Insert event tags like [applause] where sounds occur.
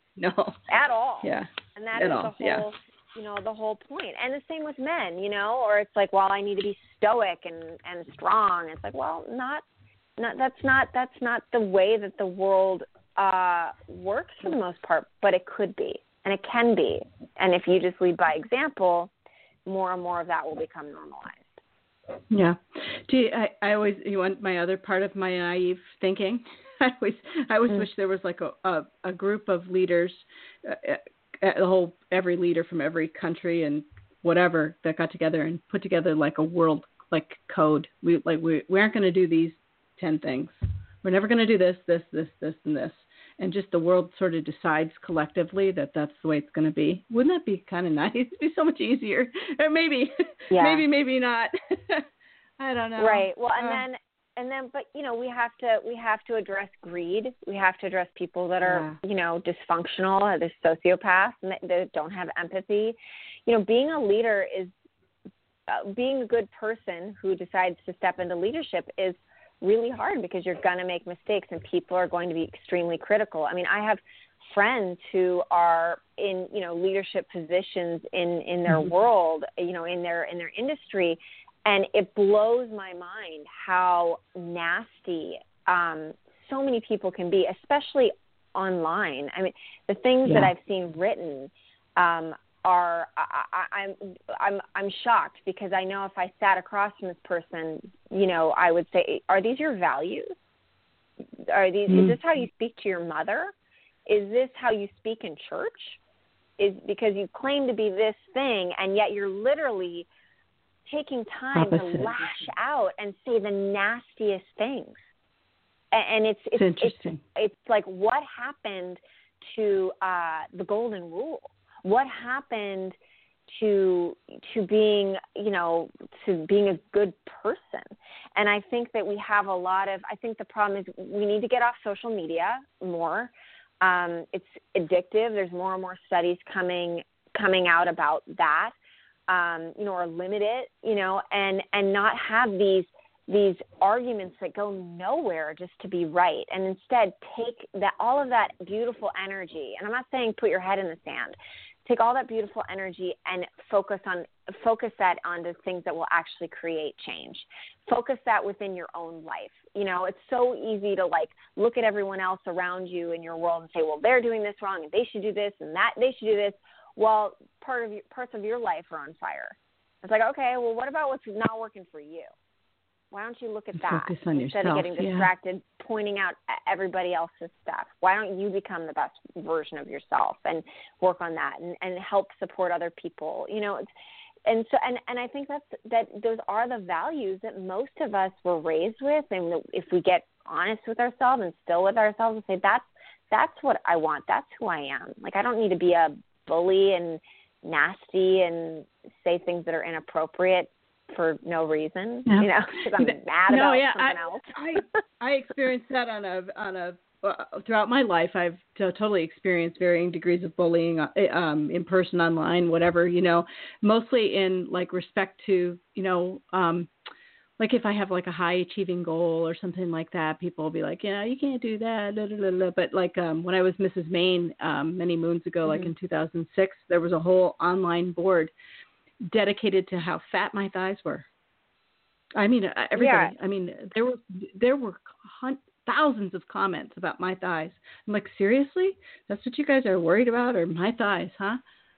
The, no. At all. Yeah. And that At is all. the whole yeah. you know, the whole point. And the same with men, you know, or it's like, well, I need to be stoic and and strong. It's like, well, not not that's not that's not the way that the world uh, works for the most part, but it could be and it can be. And if you just lead by example, more and more of that will become normalized. Yeah. Do you, I, I always you want my other part of my naive thinking? [laughs] I always I always mm. wish there was like a a, a group of leaders, uh, uh, the whole every leader from every country and whatever that got together and put together like a world like code. We like we we aren't going to do these ten things. We're never going to do this, this, this, this, and this and just the world sort of decides collectively that that's the way it's going to be. Wouldn't that be kind of [laughs] nice? It'd be so much easier. Or maybe, [laughs] yeah. maybe, maybe not. [laughs] I don't know. Right. Well, and uh, then, and then, but you know, we have to we have to address greed. We have to address people that are yeah. you know dysfunctional, they're sociopaths, and that don't have empathy. You know, being a leader is uh, being a good person who decides to step into leadership is really hard because you're going to make mistakes and people are going to be extremely critical. I mean, I have friends who are in, you know, leadership positions in in their mm-hmm. world, you know, in their in their industry and it blows my mind how nasty um so many people can be, especially online. I mean, the things yeah. that I've seen written um are I, I'm I'm I'm shocked because I know if I sat across from this person, you know, I would say, "Are these your values? Are these? Mm-hmm. Is this how you speak to your mother? Is this how you speak in church? Is because you claim to be this thing, and yet you're literally taking time Opposite. to lash out and say the nastiest things." And it's it's it's, interesting. it's, it's like what happened to uh, the golden rule what happened to to being you know to being a good person. And i think that we have a lot of i think the problem is we need to get off social media more. Um, it's addictive. There's more and more studies coming coming out about that um, you know or limit it you know and and not have these these arguments that go nowhere just to be right. And instead take that all of that beautiful energy and i'm not saying put your head in the sand take all that beautiful energy and focus on focus that on the things that will actually create change. Focus that within your own life. You know it's so easy to like look at everyone else around you in your world and say well they're doing this wrong and they should do this and that they should do this. While part of your, parts of your life are on fire. It's like okay well what about what's not working for you why don't you look at that instead yourself, of getting distracted yeah. pointing out everybody else's stuff? Why don't you become the best version of yourself and work on that and, and help support other people? You know, it's, and so and and I think that's that those are the values that most of us were raised with, and if we get honest with ourselves and still with ourselves and say that's that's what I want, that's who I am. Like I don't need to be a bully and nasty and say things that are inappropriate for no reason, yeah. you know, because I'm [laughs] mad no, about yeah, something I, else. I I experienced that on a on a uh, throughout my life. I've t- totally experienced varying degrees of bullying, uh, um, in person, online, whatever. You know, mostly in like respect to you know. um like if I have like a high achieving goal or something like that, people will be like, yeah, you can't do that. Blah, blah, blah. But like um, when I was Mrs. Maine um, many moons ago, mm-hmm. like in 2006, there was a whole online board dedicated to how fat my thighs were. I mean, uh, everybody. Yeah. I mean, there were there were hun- thousands of comments about my thighs. I'm like, seriously, that's what you guys are worried about, or my thighs, huh?